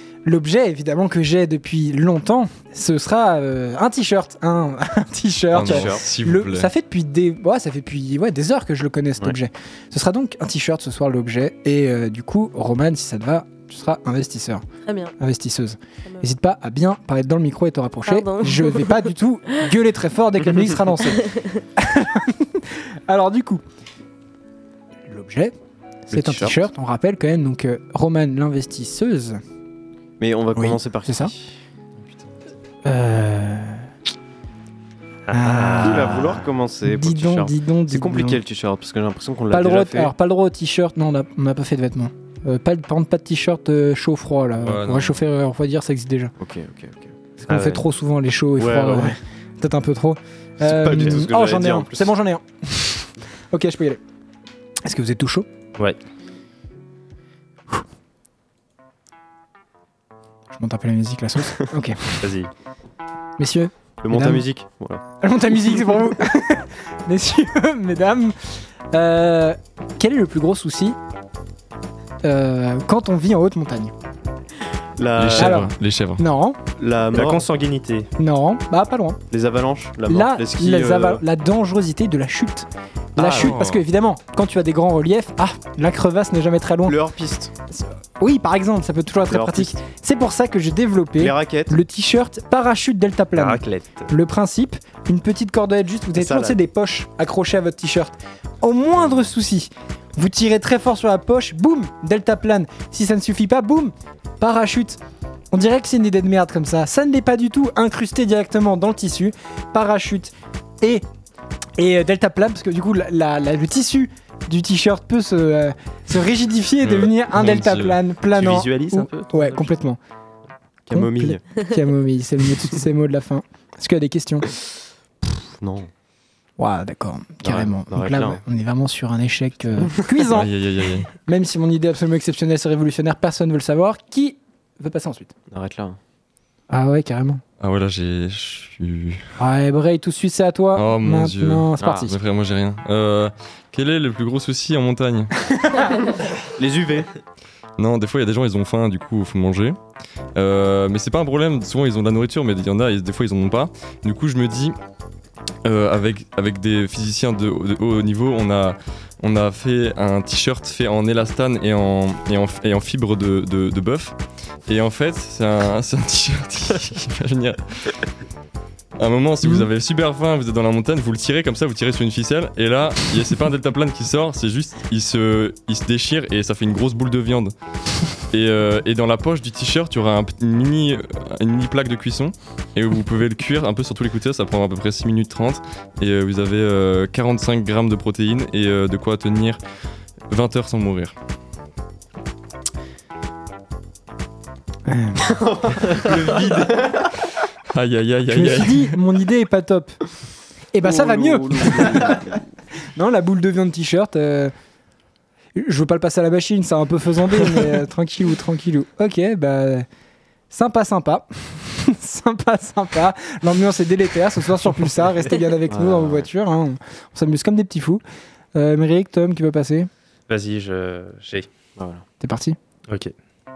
l'objet évidemment que j'ai depuis longtemps, ce sera euh, un t-shirt, hein, un Un t-shirt. t-shirt, s'il Le- vous plaît. ça fait depuis des, ouais, ça fait depuis ouais, des heures que je le connais cet Ouais. objet. Ce sera donc un t-shirt ce soir l'objet et euh, du coup Roman si ça te va, tu seras investisseur, Très bien. investisseuse. ça me- N'hésite pas à bien parler dans le micro et te rapprocher. Mm. Pardon. Je vais pas du tout gueuler très fort dès que la musique sera lancée. Alors du coup, l'objet, c'est un t-shirt. t-shirt. On rappelle quand même donc euh, Roman l'investisseuse. Mais on va Oui, commencer par c'est qui ça. Euh... Qui Ah. va vouloir commencer pour Dis le donc, t-shirt dis donc, dis C'est compliqué donc. le t-shirt parce que j'ai l'impression qu'on Pas l'a le, droit, déjà fait. alors, pas le droit au t-shirt, non, on a- on n'a pas fait de vêtements. Euh, pas, de- par contre, pas de t-shirt euh, chaud-froid, là. on non. va chauffer, euh, on va dire, ça existe déjà. Ok, ok, ok. Parce qu'on Ah fait ouais. trop souvent les chauds et Ouais, froids. ouais, euh, ouais. Peut-être un peu trop. C'est pas du tout ce que oh, j'allais j'en ai dire, en un. plus. C'est bon, j'en ai un. ok, je peux y aller. Est-ce que vous êtes tout chaud Ouais. Je monte un peu la musique, la sauce. ok. Vas-y. Messieurs, Le monte à Mesdames. musique. Voilà. Allons, ta musique, c'est pour vous. Messieurs, mesdames, euh, quel est le plus gros souci euh, quand on vit en haute montagne La, Les chèvres, alors. les chèvres. Non, La la mort, consanguinité. non, bah pas loin. les avalanches, la mort, Là, les skis. les euh, ava- la dangerosité de la chute. La Ah, chute, oh. parce que évidemment, quand tu as des grands reliefs, ah, la crevasse n'est jamais très loin. Le hors-piste, Oui, par exemple, ça peut toujours être très Le pratique. C'est pour ça que j'ai développé les raquettes, le t-shirt parachute delta La plane. raclette. Le principe, une petite cordelette juste, vous avez Et ça, toujours là. tu sais, des poches accrochées à votre t-shirt. Au moindre souci, vous tirez très fort sur la poche, boum, delta plane. Si ça ne suffit pas, boum, parachute. On dirait que c'est une idée de merde comme ça. Ça ne l'est pas du tout, incrusté directement dans le tissu. Parachute et, et euh, delta plane, parce que du coup, la- la- la- le tissu du t-shirt peut se, euh, se rigidifier et Ouais, devenir un mon delta Dieu. plane planant. visualises ou- un peu ton Ouais, objet complètement. Camomille. Camomille, c'est le mot, c'est le mot de la fin. Est-ce qu'il y a des questions Non. Waouh, d'accord, carrément. on aurait Donc là, plein. ouais, on est vraiment sur un échec euh, cuisant. Aïe, aïe, aïe, aïe. Même si mon idée absolument exceptionnelle, c'est révolutionnaire, personne ne veut le savoir. Qui veut passer ensuite Arrête là. Ah ouais, carrément. Ah ouais, là, j'ai. je suis- Ouais, Bray, Ah, tout de suite, c'est à toi. Oh, mon Maintenant, Dieu. Ah, c'est parti. Mais frère, moi, j'ai rien. Euh, quel est le plus gros souci en montagne Les UV. Non, des fois, il y a des gens, ils ont faim, du coup, faut manger. Euh, mais c'est pas un problème. Souvent, ils ont de la nourriture, mais il y en a, et des fois, ils en ont pas. Du coup, je me dis, euh, avec, avec des physiciens de, de haut niveau, on a, on a fait un t-shirt fait en élastane et en, et en, et en fibre de, de, de bœuf. Et en fait, c'est un, c'est un t-shirt qui, qui va venir. À un moment, si vous Mhm. avez super faim, vous êtes dans la montagne, vous le tirez comme ça, vous tirez sur une ficelle, et là, il y a- c'est pas un deltaplane qui sort, c'est juste, il se, il se déchire et ça fait une grosse boule de viande. Et, euh, et dans la poche du t-shirt, tu auras un petit mini, une mini plaque de cuisson et vous pouvez le cuire un peu sur tous les coups de cuisson, ça prend à peu près 6 minutes 30 et euh, vous avez euh, 45 grammes de protéines et euh, de quoi tenir 20 heures sans mourir. Euh. Aïe aïe aïe Je aïe me suis aïe. dit, mon idée est pas top. Et bah, Oh, ça va mieux. Non, la boule de viande t-shirt. euh, Je veux pas le passer à la machine, c'est un peu faisandé, mais euh, tranquillou, tranquillou. Ok, bah. Sympa, sympa. sympa, sympa. L'ambiance est délétère ce soir sur Pulsar. Restez bien avec nous dans vos voitures. hein. On, on s'amuse comme des petits fous. Euh, Méric, Tom, qui veut passer Vas-y, je... j'ai. Ah, voilà. T'es parti Ok.